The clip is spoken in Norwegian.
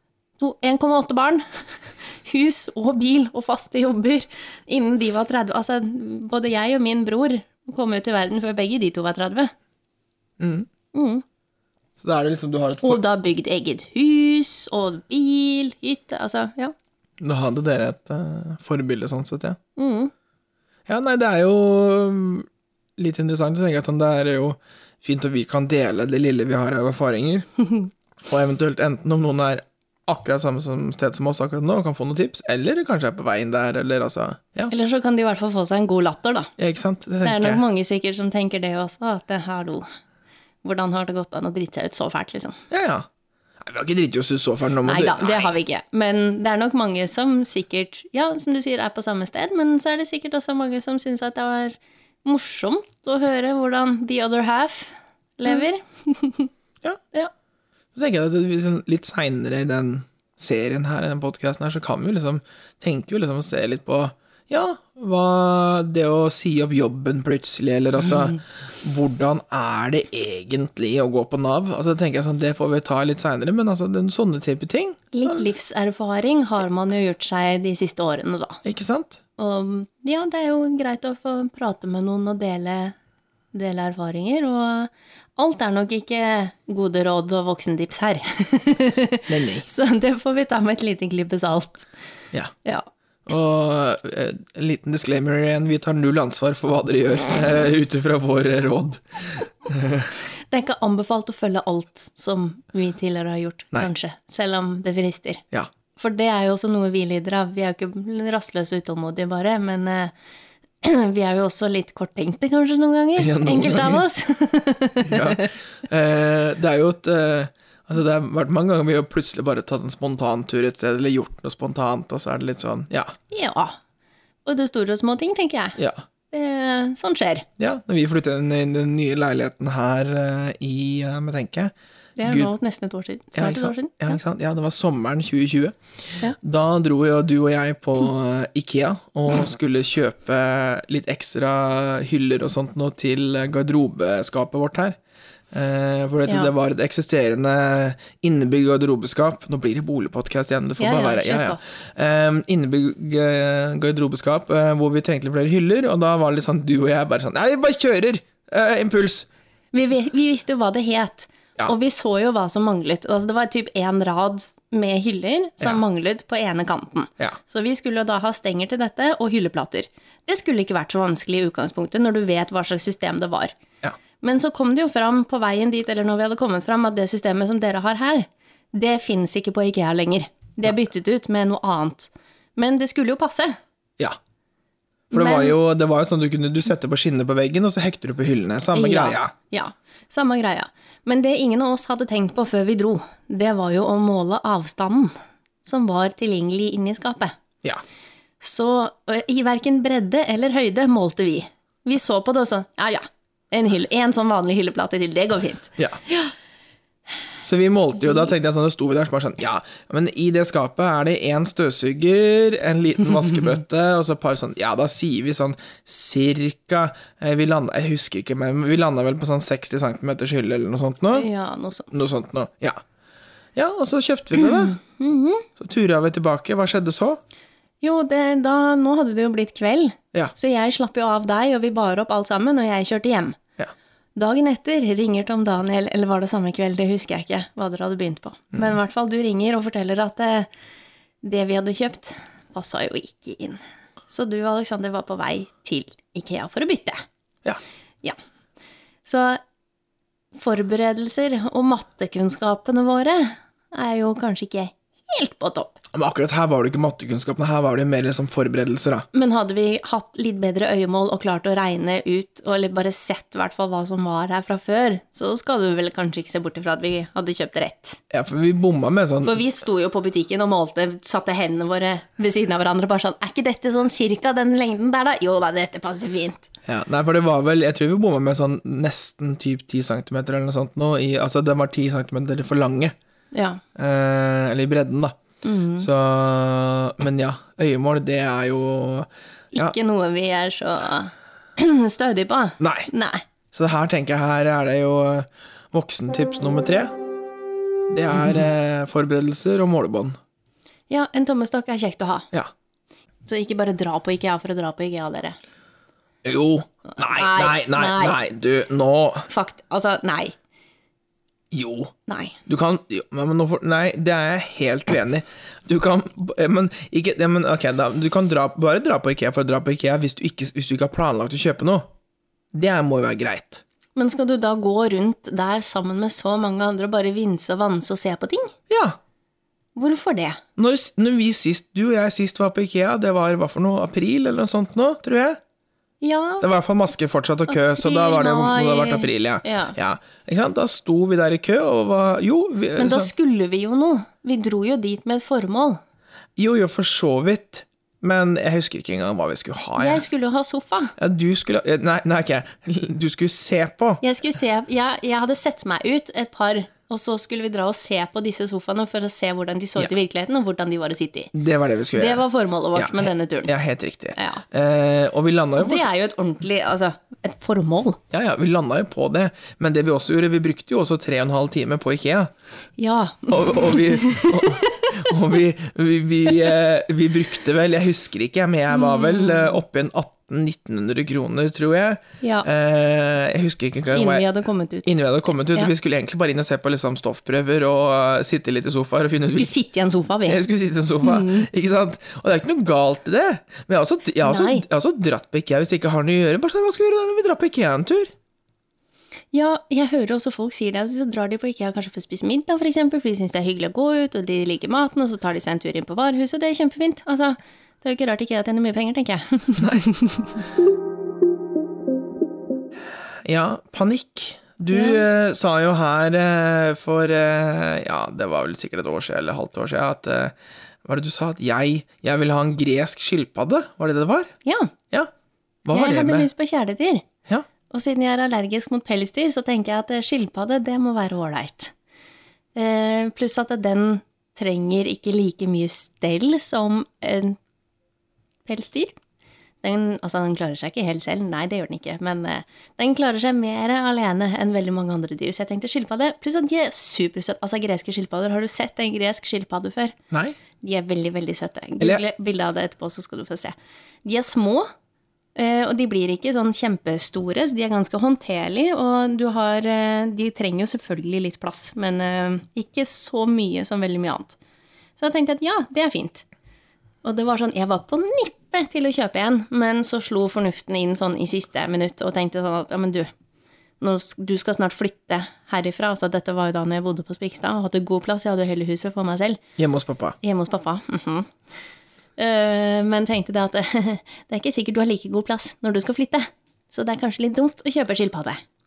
to- 1,8 barn. Hus og bil og faste jobber innen de var 30. Altså, både jeg og min bror kom jo til verden før begge de to var 30. Så da er det liksom du har et for... Og da bygd eget hus og bil, hytte Altså, ja. Da hadde dere et eh, forbilde sånn sett, ja. Mm. Ja, nei, det er jo mm, litt interessant. Jeg tenker at sånn, Det er jo fint at vi kan dele det lille vi har av erfaringer. Og eventuelt enten om noen er akkurat samme som sted som oss akkurat nå og kan få noen tips, eller kanskje er på veien der, eller altså Ja, Eller så kan de i hvert fall få seg en god latter, da. ja ikke sant? Det Det er tenker nok jeg. mange sikkert som tenker det også, at det, hallo, hvordan har det gått an å drite seg ut så fælt, liksom? Ja, ja. Nei, vi har ikke driti oss ut så fælt nå, men Nei da, du- det har vi ikke. Men det er nok mange som sikkert, ja, som du sier, er på samme sted, men så er det sikkert også mange som syns at det var morsomt å høre hvordan the other half lever. Ja. ja. Så tenker jeg at det- liksom litt seinere i den serien her, i den podkasten her, så kan vi jo liksom tenke jo liksom å se litt på ja, hva det å si opp jobben plutselig, eller altså Hvordan er det egentlig å gå på Nav? Altså tenker jeg sånn, Det får vi ta litt seinere, men altså den, sånne type ting, Litt livserfaring har man jo gjort seg de siste årene, da. ikke sant? Og ja, det er jo greit å få prate med noen og dele, dele erfaringer. Og alt er nok ikke gode råd og voksentips her. Men nei. Så det får vi ta med et lite klype salt. Ja. Ja. Og eh, en liten disclaimer igjen, vi tar null ansvar for hva dere gjør, eh, ut ifra våre råd. Det er ikke anbefalt å følge alt som vi tidligere har gjort, Nei. kanskje. Selv om det frister. Ja. For det er jo også noe vi lider av. Vi er jo ikke rastløse og utålmodige, bare. Men eh, vi er jo også litt korttenkte, kanskje, noen ganger. Ja, noen Enkelte av oss. ja. Eh, det er jo et eh, Altså, det har vært mange ganger vi har plutselig bare tatt en spontantur et sted, eller gjort noe spontant, og så er det litt sånn Ja. Ja. Både store og små ting, tenker jeg. Ja. Det, sånn skjer. ja når vi flyttet inn i den nye leiligheten her eh, i eh, Hva tenker jeg? Det er Gud- nå nesten et år siden. Ja, ikke Snart et år sant? siden. Ja, ikke sant? ja, det var sommeren 2020. Ja. Da dro jo du og jeg på eh, Ikea og skulle kjøpe litt ekstra hyller og sånt nå til garderobeskapet vårt her. Eh, for dette, Ja. det var et eksisterende innebygd garderobeskap. Nå blir det boligpodkast igjen, det får Ja, bare ja, være. Ja, kjør ja. Eh, innebygd eh, garderobeskap eh, hvor vi trengte litt flere hyller, og da var det litt sånn du og jeg bare sånn Nei, vi bare kjører! Eh, impuls! Vi, vi, vi visste jo hva det het, Ja. og vi så jo hva som manglet. Altså, det var typ én rad med hyller som Ja. manglet på ene kanten. Ja. Så vi skulle jo da ha stenger til dette og hylleplater. Det skulle ikke vært så vanskelig i utgangspunktet, når du vet hva slags system det var. ja. Men så kom det jo fram på veien dit, eller når vi hadde kommet fram, at det systemet som dere har her, det fins ikke på IKEA lenger. Det er byttet ut med noe annet. Men det skulle jo passe. Ja. For det, Men- var jo, det var jo sånn du kunne du sette på skinner på veggen, og så hekter du på hyllene. Samme ja, greia. Ja, samme greia. Men det ingen av oss hadde tenkt på før vi dro, det var jo å måle avstanden som var tilgjengelig inni skapet. Ja. Så ø, i verken bredde eller høyde målte vi. Vi så på det og sånn, ja ja, en, hylle, en sånn vanlig hylleplate til, det går fint. ja. Så vi målte jo, da tenkte jeg sånn, det sto vi der så bare sånn, ja, men i det skapet er det en støvsuger, en liten vaskebøtte, og så et par sånn, ja, da sier vi sånn, cirka, eh, vi landet, jeg husker ikke, men vi landet vel på sånn 60 cm hylle eller noe sånt nå. Ja, noe sånt. Noe sånt nå, ja. Ja, og så kjøpte vi det Mm. da. Mhm. Så turet vi tilbake, hva skjedde så? Jo, det, da, nå hadde det jo blitt kveld, Ja, så jeg slapp jo av deg, og vi bar opp alt sammen, og jeg kjørte hjem. ja, Dagen etter ringer Tom Daniel, eller var det samme kveld, det husker jeg ikke hva dere hadde begynt på. Men i hvert fall, du ringer og forteller at eh, det vi hadde kjøpt, passa jo ikke inn. Så du og Alexander var på vei til Ikea for å bytte. ja. Ja. Så forberedelser og mattekunnskapene våre er jo kanskje ikke helt på topp. Men akkurat her var det ikke mattekunnskapene, her var det jo mer liksom forberedelser, da. Men hadde vi hatt litt bedre øyemål og klart å regne ut, og- eller bare sett i hvert fall hva som var her fra før, så skal du vel kanskje ikke se bort ifra at vi hadde kjøpt rett. Ja, for vi bomma med sånn For vi sto jo på butikken og målte, satte hendene våre ved siden av hverandre og bare sånn Er ikke dette sånn cirka den lengden der, da? Jo da, dette passer fint. ja, Nei, for det var vel Jeg tror vi bomma med sånn nesten typ 10 cm eller noe sånt nå. I, altså, den var 10 cm for lange. Ja. Eh, eller i bredden, da. Så Men ja, øyemål, det er jo ja, Ikke noe vi er så stødige på. Nei. Nei. Så her tenker jeg her er det jo eh, voksentips nummer tre. Det er eh, forberedelser og målebånd. Ja, en tommestokk er kjekt å ha. Ja. Så ikke bare dra på IKEA for å dra på IKEA, dere. Jo. Nei, nei, Nei, nei, nei. nei. Du, nå Fakt. Altså, nei. Jo. Nei. Du kan jo, nei, men nå får- Nei, det er jeg helt uenig i. Du kan eh, Men ikke ja, men, Ok, da. Du kan dra, bare dra på Ikea for å dra på Ikea hvis du ikke, hvis du ikke har planlagt å kjøpe noe. Det må jo være greit. Men skal du da gå rundt der sammen med så mange andre og bare vinse og vanse og se på ting? Ja. Hvorfor det? Når, s- når vi sist, du og jeg sist var på Ikea, det var hva for noe? April eller noe sånt nå, tror jeg? Ja, Det var i hvert fall masker fortsatt og kø, så da April, var det, må det ha mai. vært april, ja. Ja. Ikke sant? Da sto vi der i kø, og var Jo, vi, men da sånn- skulle vi jo noe. Vi dro jo dit med et formål. jo, jo, for så vidt. Men jeg husker ikke engang hva vi skulle ha. jeg. Jeg skulle jo ha sofa. Ja, du skulle eh, Nei, nei ikke jeg. Du skulle se på. Jeg, skulle se, jeg, jeg hadde sett meg ut et par, og så skulle vi dra og se på disse sofaene for å se hvordan de så ut i virkeligheten, og hvordan de var å sitte i. Det var det vi skulle Det gjøre. var formålet vårt Ja, med he- denne turen. Ja, helt riktig. Ja. Eh, og vi landa jo, Det på- er jo et ordentlig Altså, et formål. ja, ja, vi landa jo på det, men det vi også gjorde, vi brukte jo også tre og en halv time på Ikea. Ja. Og, og vi og, og vi, vi, vi, eh, vi brukte vel, jeg husker ikke, men jeg var Mm. vel eh, oppe i en 1800-1900 kroner, tror jeg. Ja. Eh, jeg husker ikke engang Innen hva vi jeg hadde kommet ut. Innen vi hadde kommet ut, Ja. vi skulle egentlig bare inn og se på liksom, stoffprøver og eh, sitte litt i sofaer og finne ut Skulle sitte i en sofa, vi. Jeg skulle sitte i en sofa, Mm. ikke sant? Og det er ikke noe galt i det. Men jeg har også, jeg har også, Nei. jeg har også dratt på IKEA hvis jeg ikke har noe å gjøre. Bare sånn, hva skal vi gjøre da når vi drar på IKEA en tur? Ja, jeg hører også folk sier det. Så drar de på IKEA kanskje for å spise middag, for eksempel, for de syns det er hyggelig å gå ut, og de liker maten, og så tar de seg en tur inn på varehuset, og det er kjempefint. Altså, det er jo ikke rart IKEA tjener mye penger, tenker jeg. Ja, panikk. Du eh, sa jo her eh, for eh, Ja, det var vel sikkert et år siden eller halvt år siden at eh, Hva var det du sa? At jeg, jeg ville ha en gresk skilpadde? Var det det det var? Ja, Ja. Hva var jeg det hadde med lyst på kjæledyr. Ja. Og siden jeg er allergisk mot pelsdyr, så tenker jeg at eh, skilpadde, det må være ålreit. Eh, pluss at den trenger ikke like mye stell som en pelsdyr. Den, altså, den klarer seg ikke helt selv, nei, det gjør den ikke, men eh, den klarer seg mer alene enn veldig mange andre dyr, så jeg tenkte skilpadde. Pluss at de er supersøte. Altså, greske skilpadder, har du sett en gresk skilpadde før? Nei? De er veldig, veldig søte. Eller- Google bilde av det etterpå, så skal du få se. De er små, eh, og de blir ikke sånn kjempestore, så de er ganske håndterlige. Og du har eh, De trenger jo selvfølgelig litt plass, men eh, ikke så mye som veldig mye annet. Så jeg tenkte at ja, det er fint. Og det var sånn, jeg var på nippet til å kjøpe en, men så slo fornuften inn sånn i siste minutt og tenkte sånn at ja, men du, nå, sk- du skal snart flytte herifra. Altså, dette var jo da når jeg bodde på Spikstad og hadde god plass, jeg hadde jo hele huset for meg selv. Hjemme hos pappa. Hjemme hos pappa. mhm. Eh, men tenkte det at det er ikke sikkert du har like god plass når du skal flytte. Så det er kanskje litt dumt å kjøpe skilpadde.